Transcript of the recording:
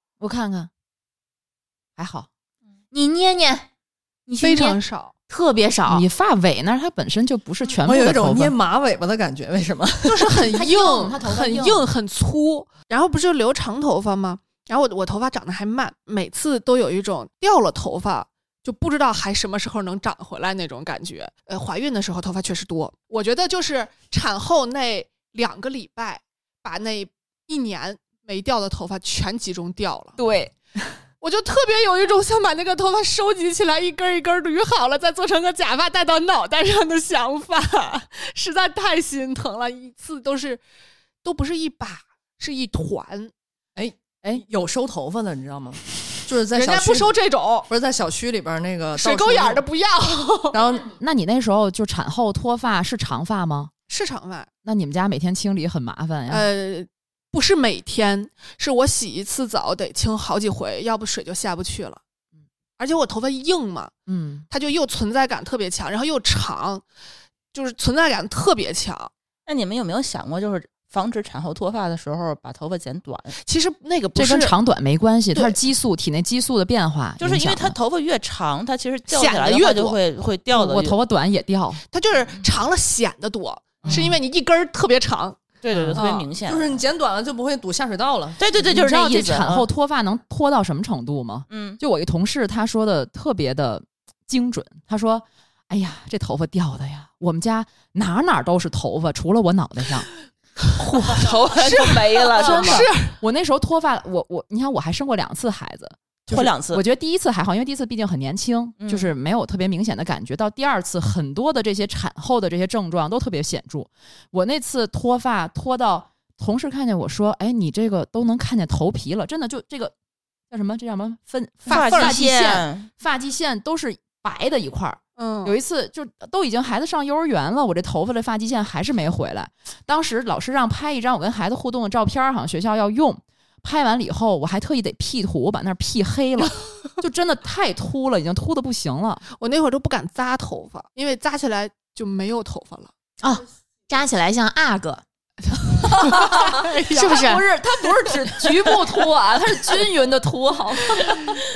我看看，还好，你捏捏，你去非捏常少。特别少，你发尾那儿它本身就不是嗯全部我有的一种头捏发，马尾巴的感觉，为什么？就是很它硬硬它头发很硬很粗。然后不就留长头发吗？然后我我头发长得还慢，每次都有一种掉了头发就不知道还什么时候能长回来那种感觉。呃，怀孕的时候头发确实多，我觉得就是产后那两个礼拜，把那一年没掉的头发全集中掉了。对，我就特别有一种想把那个头发收集起来，一根儿一根儿捋好了，再做成个假发戴到脑袋上的想法，实在太心疼了。一次都是都不是一把，是一团。哎哎，有收头发的，你知道吗？就是在人小家区不收，这种不是在小区里边那个水到处沟眼儿的，不要。 然后那你那时候就产后脱发是长发吗？市场外，那你们家每天清理很麻烦呀？呃，不是每天，是我洗一次澡得清好几回，要不水就下不去了。而且我头发硬嘛，嗯，它就又存在感特别强，然后又长，就是存在感特别强。那你们有没有想过，就是防止产后脱发的时候把头发剪短，其实那个不这是跟长短没关系，它对是激素体内激素的变化影响就的，是因为它头发越长，它其实掉显下来得的越话就多会会掉的。嗯我头发短也掉，它就是长了显得多，是因为你一根儿特别长。对对对，特别啊明显。就是你剪短了就不会堵下水道了。对对对，你就是知道这这意思。产后脱发能脱到什么程度吗？嗯，就我一同事，他说的特别的精准。他说：“哎呀，这头发掉的呀，我们家哪哪都是头发，除了我脑袋上。我头发就没了，真的是我那时候脱发，我我你看我还生过两次孩子，就是脱两次我觉得第一次还好，因为第一次毕竟很年轻，嗯就是没有特别明显的感觉。到第二次，很多的这些产后的这些症状都特别显著。我那次脱发脱到同事看见我说：“哎，你这个都能看见头皮了，真的就这个叫什么？这叫什么分发发际际线？发际线都是白的一块儿。嗯有一次就都已经孩子上幼儿园了，我这头发的发际线还是没回来。当时老师让拍一张我跟孩子互动的照片儿，好像学校要用。拍完了以后，我还特意得 P 图，我把那儿 P 黑了，就真的太秃了，已经秃的不行了。我那会儿都不敢扎头发，因为扎起来就没有头发了。扎起来像阿哥，是不是不是，它不是指局部秃啊，它是均匀的秃，好吗？